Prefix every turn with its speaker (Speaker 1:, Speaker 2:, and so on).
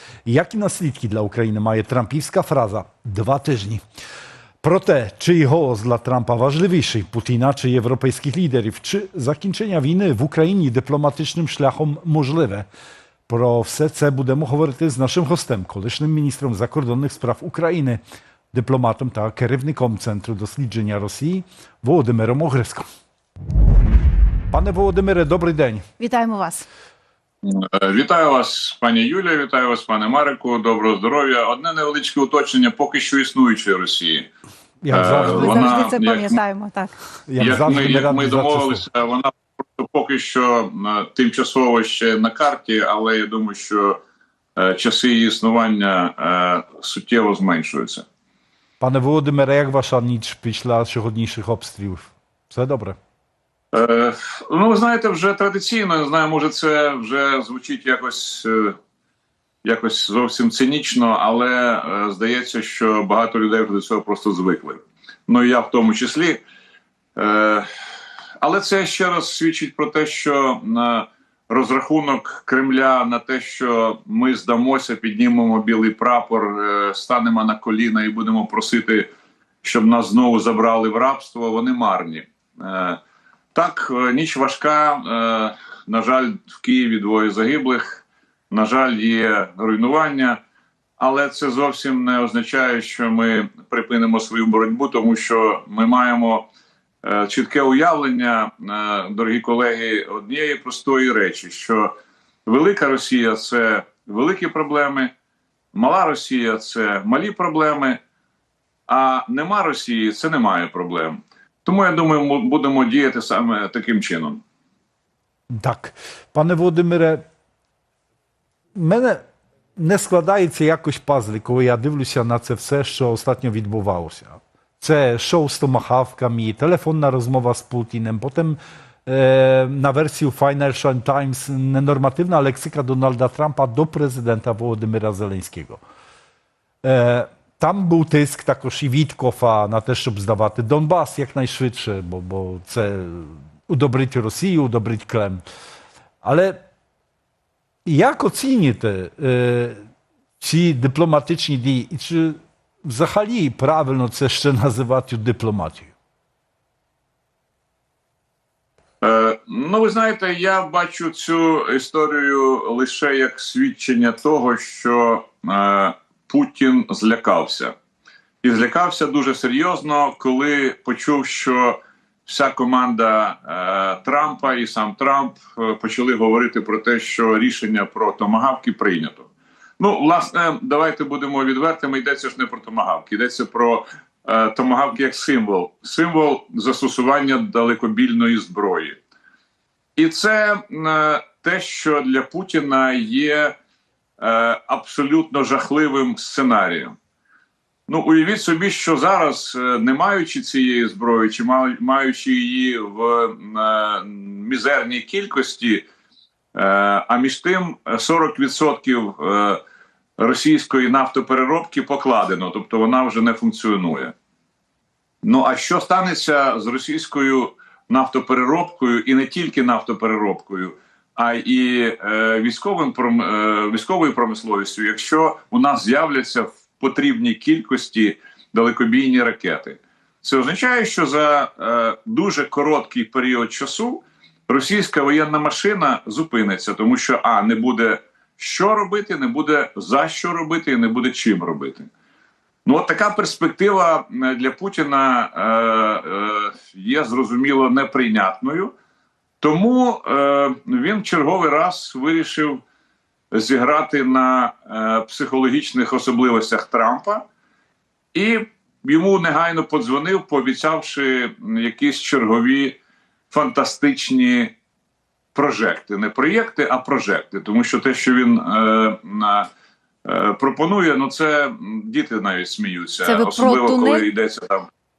Speaker 1: Які наслідки для України має трампівська фраза два тижні? Про те, чий голос для Трампа важливіший Путіна чи європейських лідерів, чи закінчення війни в Україні дипломатичним шляхом можливе. Про все це будемо говорити з нашим гостем, колишнім міністром закордонних справ України, дипломатом та керівником Центру дослідження Росії Володимиром Огриском. Пане Володимире, добрий день.
Speaker 2: Вітаємо вас.
Speaker 3: Вітаю вас, пані Юлія. Вітаю вас, пане Марику. Доброго здоров'я. Одне невеличке уточнення поки що існуючої Росії.
Speaker 1: Як завжди,
Speaker 2: Ми
Speaker 3: Вона,
Speaker 2: завжди це
Speaker 3: як-
Speaker 2: пам'ятаємо. Так
Speaker 1: як
Speaker 3: Як,
Speaker 1: завжди,
Speaker 3: ми,
Speaker 1: ми
Speaker 3: як ми домовилися, вона поки що е, тимчасово ще на карті, але я думаю, що е, часи її існування е, суттєво зменшуються.
Speaker 1: Пане Володимире, як ваша ніч після сьогоднішніх обстрілів? Все добре?
Speaker 3: Е, ну, ви знаєте, вже традиційно, не знаю, може, це вже звучить якось, якось зовсім цинічно, але е, здається, що багато людей вже до цього просто звикли. Ну і я в тому числі. Е, але це ще раз свідчить про те, що на розрахунок Кремля на те, що ми здамося, піднімемо білий прапор, е, станемо на коліна і будемо просити, щоб нас знову забрали в рабство, вони марні. Е, так, е, ніч важка. Е, На жаль, в Києві двоє загиблих. На жаль, є руйнування, але це зовсім не означає, що ми припинимо свою боротьбу, тому що ми маємо е, чітке уявлення, е, дорогі колеги, однієї простої речі: що велика Росія це великі проблеми, мала Росія це малі проблеми, а нема Росії це немає проблем. Тому я думаю, ми будемо діяти саме таким чином.
Speaker 1: Так. Пане Володимире, в мене не складається якось пазлі, коли я дивлюся на це все, що остатньо відбувалося. Це шоу з томахавками, телефонна розмова з Путіним, потім е, на версію Financial Times ненормативна лексика Дональда Трампа до президента Володимира Зеленського. Е, там був тиск також і Віткофа на те, щоб здавати Донбас якнайшвидше, бо, бо це удобрить Росію, удобрить Кремль. Але як оціните е, ці дипломатичні дії? І чи взагалі правильно це ще називати дипломатією?
Speaker 3: Е, ну, ви знаєте, я бачу цю історію лише як свідчення того, що е, Путін злякався. І злякався дуже серйозно, коли почув, що вся команда е, Трампа і сам Трамп е, почали говорити про те, що рішення про томагавки прийнято. Ну, власне, давайте будемо відвертими. Йдеться ж не про томагавки, йдеться про е, томагавки як символ, символ застосування далекобільної зброї. І це е, те, що для Путіна є е, абсолютно жахливим сценарієм. Ну, уявіть собі, що зараз, е, не маючи цієї зброї, чи ма- маючи її в е, мізерній кількості, а між тим е, 40% е, російської нафтопереробки покладено, тобто вона вже не функціонує. Ну а що станеться з російською нафтопереробкою і не тільки нафтопереробкою, а і е, військовим е, військовою промисловістю, якщо у нас з'являться в потрібній кількості далекобійні ракети? Це означає, що за е, дуже короткий період часу російська воєнна машина зупиниться, тому що а не буде що робити, не буде за що робити, і не буде чим робити. Ну, от така перспектива е, для Путіна е, е, є зрозуміло неприйнятною. Тому е, він черговий раз вирішив зіграти на е, психологічних особливостях Трампа і йому негайно подзвонив, пообіцявши якісь чергові фантастичні прожекти. Не проєкти, а прожекти. Тому що те, що він е, на е, пропонує, ну це діти навіть сміються,
Speaker 2: Це ви
Speaker 3: особливо коли йдеться там.